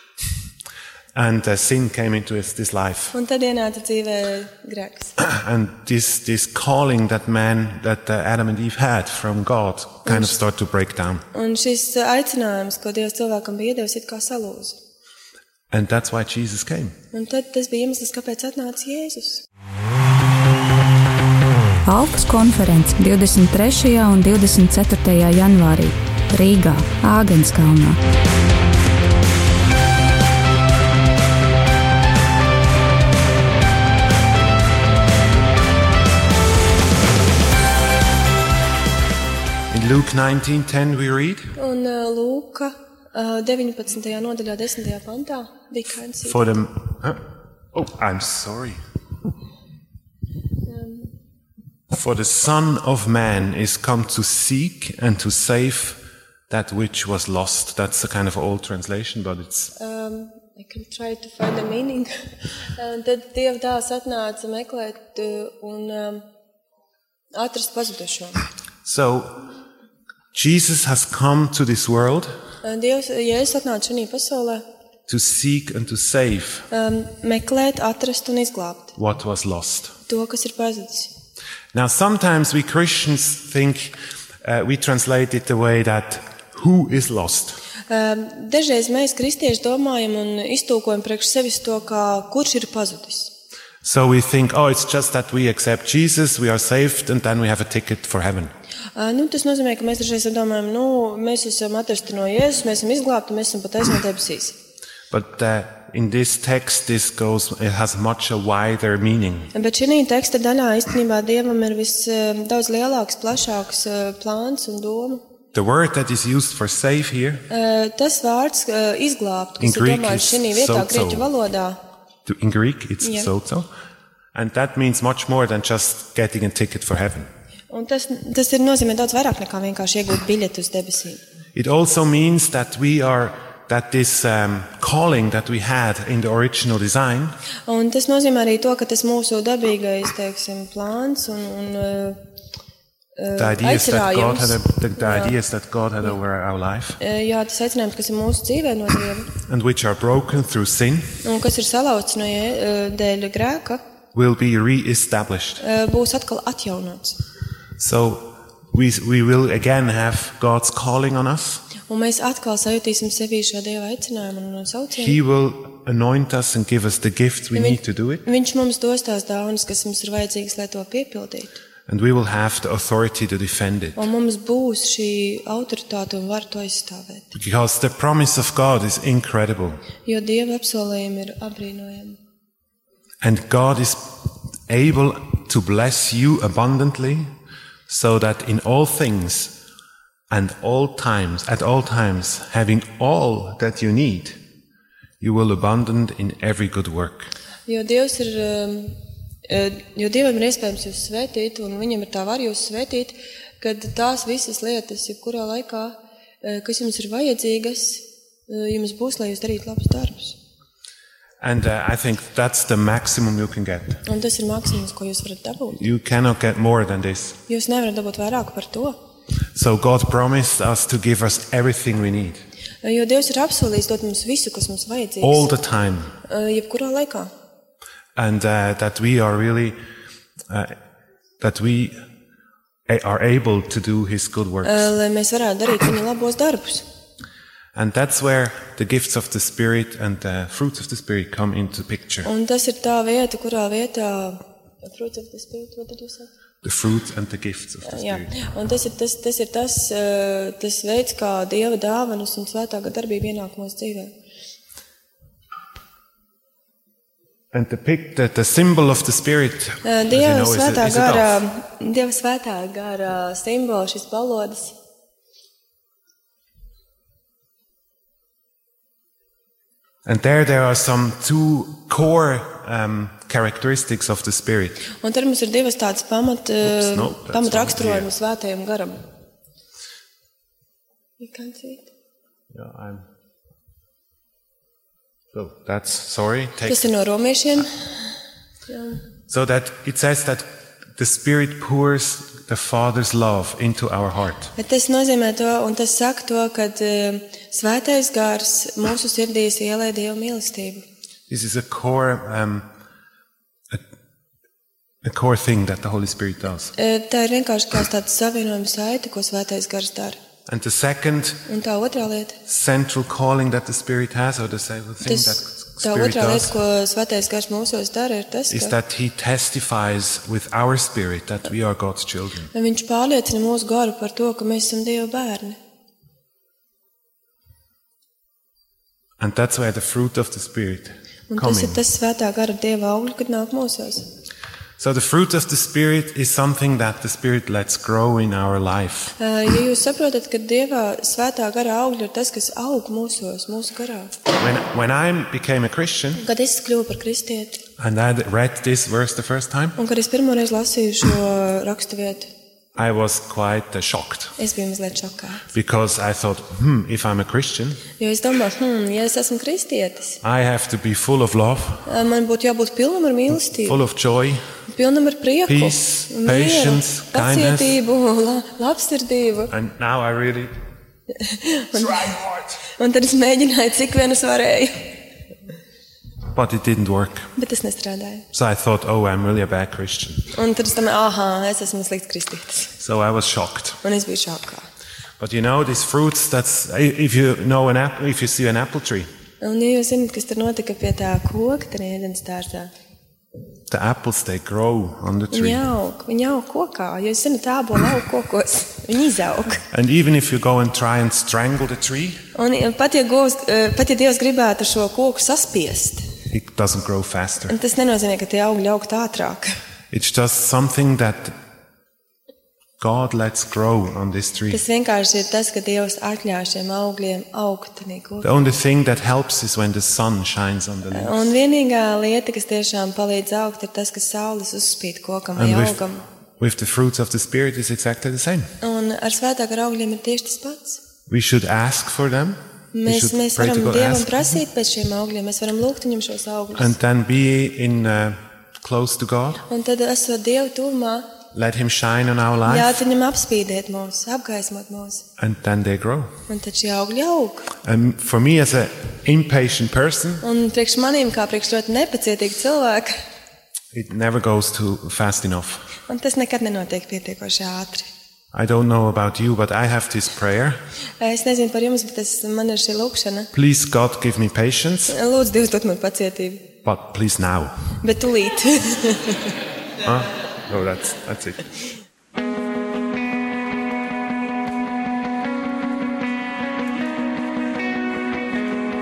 and uh, sin came into his, this life. Un tad ienāca dzīvē grēks. and this this calling that man that uh, Adam and Eve had from God kind of start to break down, Un šis aicinājums, ko Dievs cilvēkam bija iedevis, ir kā salūza. and that's why Jesus came. Un tad tas bija iemesls, kāpēc atnāca Jēzus. Alpas konference 23. un 24. janvārī Rīgā, Āgenskalnā. In Luke 19:10 we read, Un ā, Lūka ā, 19. nodaļā, 10. pantā bija kāds. "For them, huh? oh, I'm sorry. For the Son of Man is come to seek and to save that which was lost." That's a kind of old translation, but it's Um, I can try to find a meaning. Un tad Dieva dēls atnāca meklēt ā, un um, atrast pazudušo. so. Jesus has come to this world Ā, Dievs, Jēzus atnāca šajā pasaulē to seek and to save um, meklēt, atrast un izglābt what was lost. to, kas ir pazudis. Now, sometimes we Christians think uh, we translate it the way that who is lost? Um, Dažreiz mēs, kristieši, domājam un iztūkojam priekš sevis to, kā, kurš ir pazudis. So we think, oh, it's just that we accept Jesus, we are saved, and then we have a ticket for heaven. Uh, Nu, tas nozīmē, ka mēs dažreiz domājam, nu, mēs esam atrasti no Jēzus, mēs esam izglābti, mēs esam pataisni debesīs. But uh, in this text, this goes, it has much a wider meaning. Bet šī teksta daļā īstenībā Dievam ir vis um, daudz lielāks, plašāks uh, plāns un doma. The word that is used for save here, Uh, Tas vārds uh, izglābt, In kas ir Greek domāts is šī vietā, sozo. grieķu valodā, to- in Greek, it's Yeah. soto. And that means much more than just getting a ticket for heaven. un tas, tas ir nozīmē daudz vairāk nekā vienkārši iegūt biļeti uz debesīm. It also means that we are, that this um, calling that we had in the original design Un tas nozīmē arī to, ka tas mūsu dabīgais teiksim, plāns un, un uh, the ideas that God had, aicinājums, the, the ideas that God had over our life, uh, jā, tas aicinājums, kas ir mūsu dzīvē no Dieva and which are broken through sin, un kas ir salauzts no Jē- uh, dēļ grēka, will be re-established. uh, būs atkal atjaunots. So we we will again have God's calling on us. Un mēs atkal sajutīsim sevi šo Dieva aicinājumu un saucienu. He will anoint us and give us the gifts we Ja viņ- need to do it, Viņš mums dos tās dāvanas, kas mums ir vajadzīgas, lai to piepildītu. and we will have the authority to defend it. Un mums būs šī autoritāte un var to aizstāvēt. Because the promise of God is incredible. Jo Dieva apsolījumi ir apbrīnojami. And God is able to bless you abundantly so that in all things and all times, at all times, having all that you need, you will abundant in every good work. Jo Dievs ir, um, eh, jo Dievam ir iespējams jūs svētīt, un Viņam ir tā var jūs svētīt, kad tās visas lietas, jebkurā laikā, eh, kas jums ir vajadzīgas, eh, jums būs, lai jūs darītu labus darbus. And uh, I think that's the maximum you can get. Un tas ir maksimums, ko jūs varat dabūt. You cannot get more than this. Jūs nevarat dabūt vairāk par to, So God promised us to give us everything we need eh, jo Dievs ir apsolījis dot mums visu, kas mums vajadzīgs, all the time. eh, jebkurā laikā. and uh, that we are really uh, that we a- are able to do his good works eh, Lai mēs varētu darīt viņa labos darbus. and that's where the gifts of the spirit and the fruits of the spirit come into picture Un tas ir tā vieta, kurā vietā. Fruits of the Spirit, what did you say? the fruits and the gifts of the Jā, spirit un tas ir tas, tas, ir tas, eh, tas veids, kā dieva dāvanas un svētā gara darbība ienāk mūsu dzīvē. and the, pic- the, the symbol of the spirit Eh, as you Dieva know, is a- svētā is a gara, dove. dieva svētā gara simbols, šis balodis. and there there are some two core um, characteristics of the spirit Un tad mums ir divas tādas pamat, eh, Ups, no, that's pamat wrong. raksturojuma svētajam garam. You can't see it. yeah, I'm... so that's sorry take Tas ir no romiešiem. Jā. So that it says that the Spirit pours the Father's love into our heart. Bet tas nozīmē to, un tas saka to, ka eh, svētais gars mūsu sirdīs ielē dievu mīlestību. This is a core, um, a, a core thing that the Holy Spirit does. E, Tā ir vienkārši kā tāda savienojuma saite, ko svētais gars dara. And the second Un tā otrā lieta, central calling that the Spirit has, or the second thing tas, that tā Spirit otrā lieta, does, ko svētais gars mūsos dara, ir tas, is ka that He testifies with our spirit that we are God's children. viņš pārliecina mūsu garu par to, ka mēs esam Dieva bērni. And that's where the fruit of the Spirit Un tas comes ir in. tas svētā gara Dieva augļi, kad nāk mūsos. So the fruit of the Spirit is something that the Spirit lets grow in our life. E, Ja jūs saprotat, ka Dieva svētā gara augļi ir tas, kas aug mūsos, mūsu garā. When, when I became a Christian, Kad es kļuvu par kristieti, And I read this verse the first time. un kad es pirmoreiz lasīju šo rakstu vietu, I was quite uh, shocked es biju mazliet šokā. because I thought, hmm, if I'm a Christian, Jo es domāju, hmm, ja es esmu kristietis, I have to be full of love, e, man būtu jābūt pilnam ar mīlestību. full of joy, Pilnam ar prieku, Peace, mieru, patience, kindness. pacietību, la, labsirdību. and now I really. Un tad es mēģināju, cik vien es varēju, But it didn't work. bet tas nestrādāja. So I thought, oh, I'm really a bad Christian. Un tad es domāju, ah, es esmu slikts kristietis. So I was shocked. Un es biju šokā. But you know, these fruits. That's i- if you know an apple, if you see an apple tree, Un, ja jūs zināt, kas tur notika pie tā koka, tad ēdienas dārzā. the apples they grow on the Viņi tree. aug, viņi aug kokā. Jo Jūs zināt, tā būna aug kokos. Viņi izaug. And even if you go and try and strangle the tree, Un ja, pat ja, govs, eh, pat ja Dievs gribētu šo koku saspiest, it doesn't grow faster. tas nenozīmē, ka tie augļi aug ātrāk. It's just something that God lets grow on this tree. Tas vienkārši ir tas, ka Dievs atļāva šiem augļiem augt. tenī The kokā. only thing that helps is when the sun shines Uh, on the leaves. Un vienīgā lieta, kas tiešām palīdz augt, ir tas, ka saules uzspīd kokam vai And with, augam. with the fruits of the Spirit is exactly the same. Un ar svētākiem augļiem ir tieši tas pats. We should ask for them. We Mēs, should mēs pray to varam God, Dievam ask. prasīt pēc šiem augļiem, mēs varam lūgt viņam šos And augļus. then be in uh, close to God. Un tad, esot Dieva tuvumā, Let Him shine on our life. ļaut viņam apspīdēt mūs, apgaismot mūs. And then they grow. Un tad šie augļi aug. And for me, as an impatient person, Un priekš manīm, kā priekš ļoti nepacietīga cilvēka, it never goes too fast enough. un tas nekad nenotiek pietiekoši ātri. I don't know about you, but I have this prayer. Es nezinu par jums, bet tas man ir šī lūkšana. Please, God, give me patience. Lūdzu, Dievs, dod man pacietību, But please now. bet tūlīt. Huh? No, Oh, that's that's it.